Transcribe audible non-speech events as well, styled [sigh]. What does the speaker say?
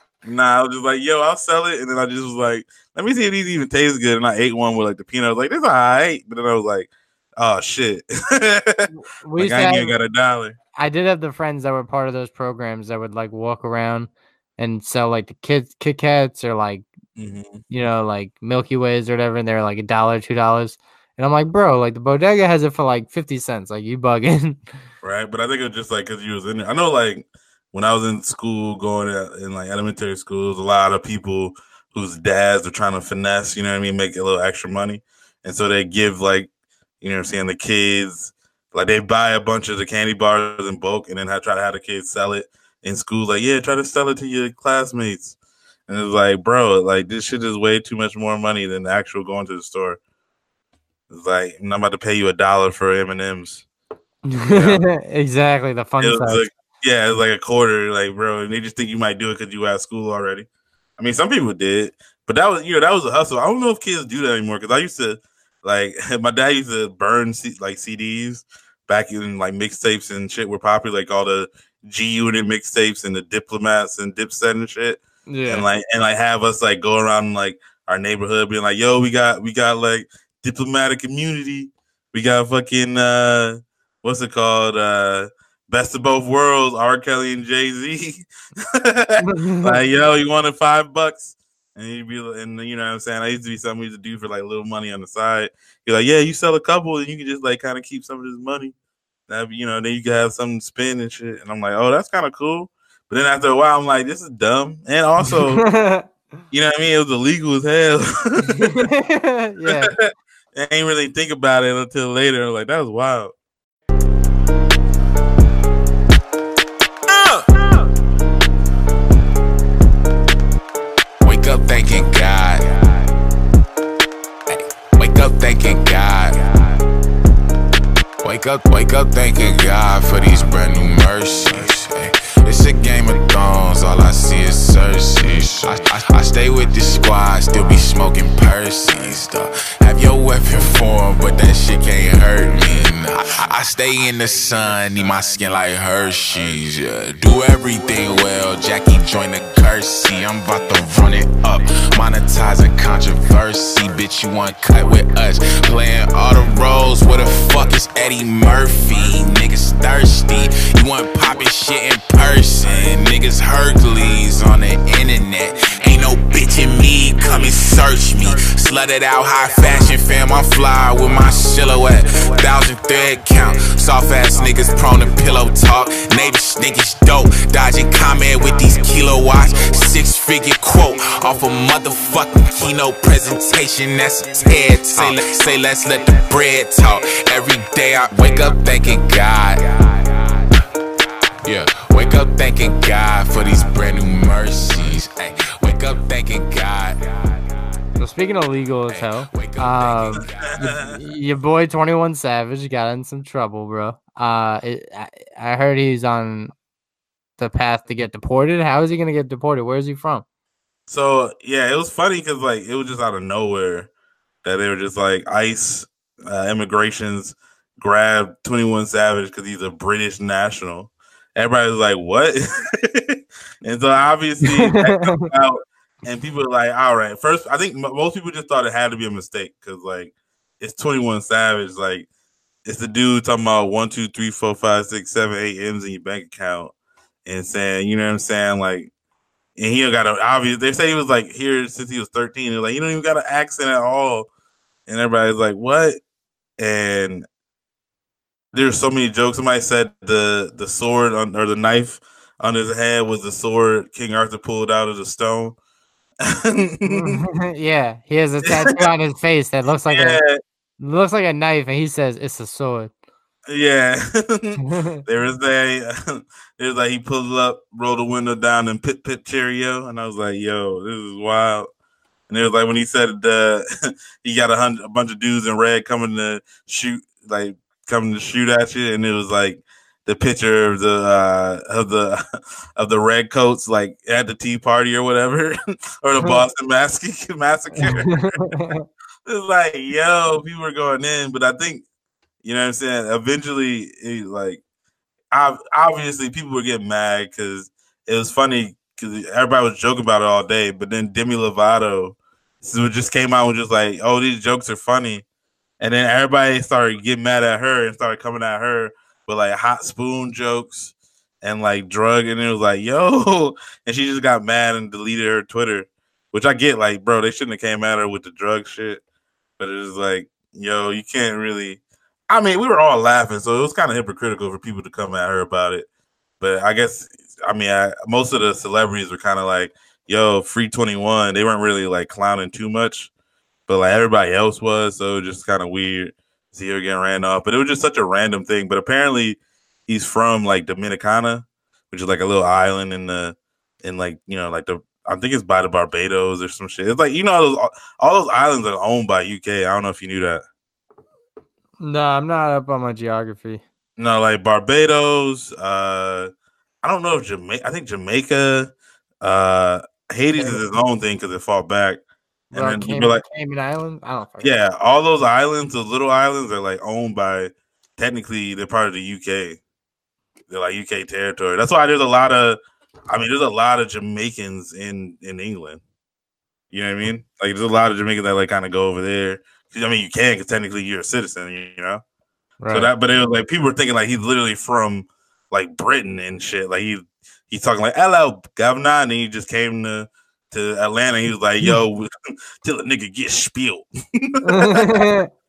Nah, I was just like, yo, I'll sell it. And then I just was like, let me see if these even taste good. And I ate one with like the peanut. I was like, this all right. But then I was like, oh shit. [laughs] we like, I ain't have- got a dollar. I did have the friends that were part of those programs that would like walk around and sell like the kids Kit Kats or like Mhm. you know like Milky Ways or whatever, and they're like a dollar, two dollars. And I'm like, bro, like the bodega has it for like fifty cents. Like you bugging. [laughs] Right. But I think it was just like because you was in there. I know like when I was in school, going to, in like elementary schools, a lot of people whose dads are trying to finesse, you know what I mean, make a little extra money. And so they give like, you know what I'm saying, the kids, like they buy a bunch of the candy bars in bulk and then have, try to have the kids sell it in school. Like, yeah, try to sell it to your classmates. And it's like, bro, like this shit is way too much more money than the actual going to the store. It's like I'm about to pay you a dollar for M and M's. [laughs] exactly the fun It like, yeah, it's like a quarter, like bro. And they just think you might do it because you at school already. I mean, some people did, but that was you know that was a hustle. I don't know if kids do that anymore because I used to like [laughs] my dad used to burn C- like CDs back in like mixtapes and shit were popular, like all the G Unit mixtapes and the Diplomats and Dipset and shit, yeah. and like and like have us like go around like our neighborhood being like, yo, we got we got like Diplomatic Immunity, we got fucking uh what's it called uh best of both worlds, R. Kelly and Jay Z. [laughs] like, yo, you wanted five bucks? And you'd be, and you know what I'm saying? I used to be something we used to do for like little money on the side. You're like, yeah, you sell a couple and you can just like kind of keep some of this money. That you know, then you can have something to spend and shit. And I'm like, oh, that's kind of cool. But then after a while, I'm like, this is dumb. And also, [laughs] you know what I mean? It was illegal as hell. [laughs] yeah. [laughs] I ain't really think about it until later. I'm Like, that was wild. Wake up thanking God. Hey, wake up thanking God. Wake up, wake up thanking God for these brand new mercies. It's a game of thrones, all I see is Cersei. I, I, I stay with the squad, still be smoking Percy's. Though. Have your weapon form, but that shit can't hurt me. I, I stay in the sun, need my skin like Hershey's. Yeah, do everything well. Jackie join the Kersey. I'm about to run it up, monetizing controversy. Bitch, you want cut with us? Playing all the roles. Where the fuck is Eddie Murphy? Niggas thirsty. You want poppin' shit in person? Niggas Hercules on the internet. Ain't no bitch in me, come and search me. Slutted out high fashion fam, I'm fly with my silhouette. Thousand thread count. Soft ass niggas prone to pillow talk. Think it's dope. Dodging comment with these kilowatts. Six figure quote off a motherfucking keynote presentation. That's a TED talk. Say, say let's let the bread talk. Every day I wake up thanking God. Yeah, wake up thanking God for these brand new mercies. Ay, wake up thanking God. So speaking of legal as hell, um, your, your boy Twenty One Savage got in some trouble, bro. Uh, it, I, I heard he's on the path to get deported. How is he gonna get deported? Where is he from? So yeah, it was funny because like it was just out of nowhere that they were just like ICE uh, immigrations grabbed Twenty One Savage because he's a British national. Everybody was like, "What?" [laughs] and so obviously [laughs] out, and people are like, "All right." First, I think mo- most people just thought it had to be a mistake because like it's Twenty One Savage, like it's the dude talking about one, two, three, four, five, six, seven, eight M's in your bank account, and saying, you know what I'm saying, like and he got a obvious. They say he was like here since he was thirteen. They're like, you don't even got an accent at all, and everybody's like, what? And there's so many jokes. Somebody said the the sword on or the knife on his head was the sword King Arthur pulled out of the stone. [laughs] yeah, he has a tattoo on his face that looks like yeah, a looks like a knife, and he says it's a sword. yeah. [laughs] there was a [laughs] it was like he pulled up, rolled the window down, and pit pit cheerio, and I was like, "Yo, this is wild." And it was like when he said uh, he got a hundred, a bunch of dudes in red coming to shoot, like coming to shoot at you, and it was like the picture of the uh, of the [laughs] of the red coats, like at the Tea Party or whatever, [laughs] or the Boston Massacre. [laughs] Massacre. it's like, yo, people are going in, but I think you know what I'm saying. Eventually, it, like, ob- obviously, people were getting mad because it was funny because everybody was joking about it all day. But then Demi Lovato so it just came out and just like, oh, these jokes are funny, and then everybody started getting mad at her and started coming at her with like hot spoon jokes and like drug, and it was like, yo, [laughs] and she just got mad and deleted her Twitter, which I get, like, bro, they shouldn't have came at her with the drug shit, but it was like, yo, you can't really. I mean, we were all laughing, so it was kind of hypocritical for people to come at her about it. But I guess, I mean, I, most of the celebrities were kind of like, yo, free 21. They weren't really like clowning too much, but like everybody else was. So it just kind of weird to see her getting ran off. But it was just such a random thing. But apparently he's from like Dominicana, which is like a little island in the, in like, you know, like the, I think it's by the Barbados or some shit. It's like, you know, all those, all those islands are owned by UK. I don't know if you knew that. no, I'm not up on my geography. No, like Barbados, uh, I don't know if Jamaica, I think Jamaica, uh, Haiti is his own thing because it fought back. And then Cayman, like, Cayman Island. I don't. yeah, all those islands, those little islands, are like owned by. Technically, they're part of the UK. They're like UK territory. That's why there's a lot of. I mean, there's a lot of Jamaicans in in England. You know what I mean? Like, there's a lot of Jamaicans that like kind of go over there. I mean, you can because technically you're a citizen. You know. Right. So that, but it was like people were thinking like he's literally from like Britain and shit. Like he he's talking like hello governor, and he just came to to Atlanta. He was like, yo, [laughs] [laughs] till a nigga get spilled. [laughs]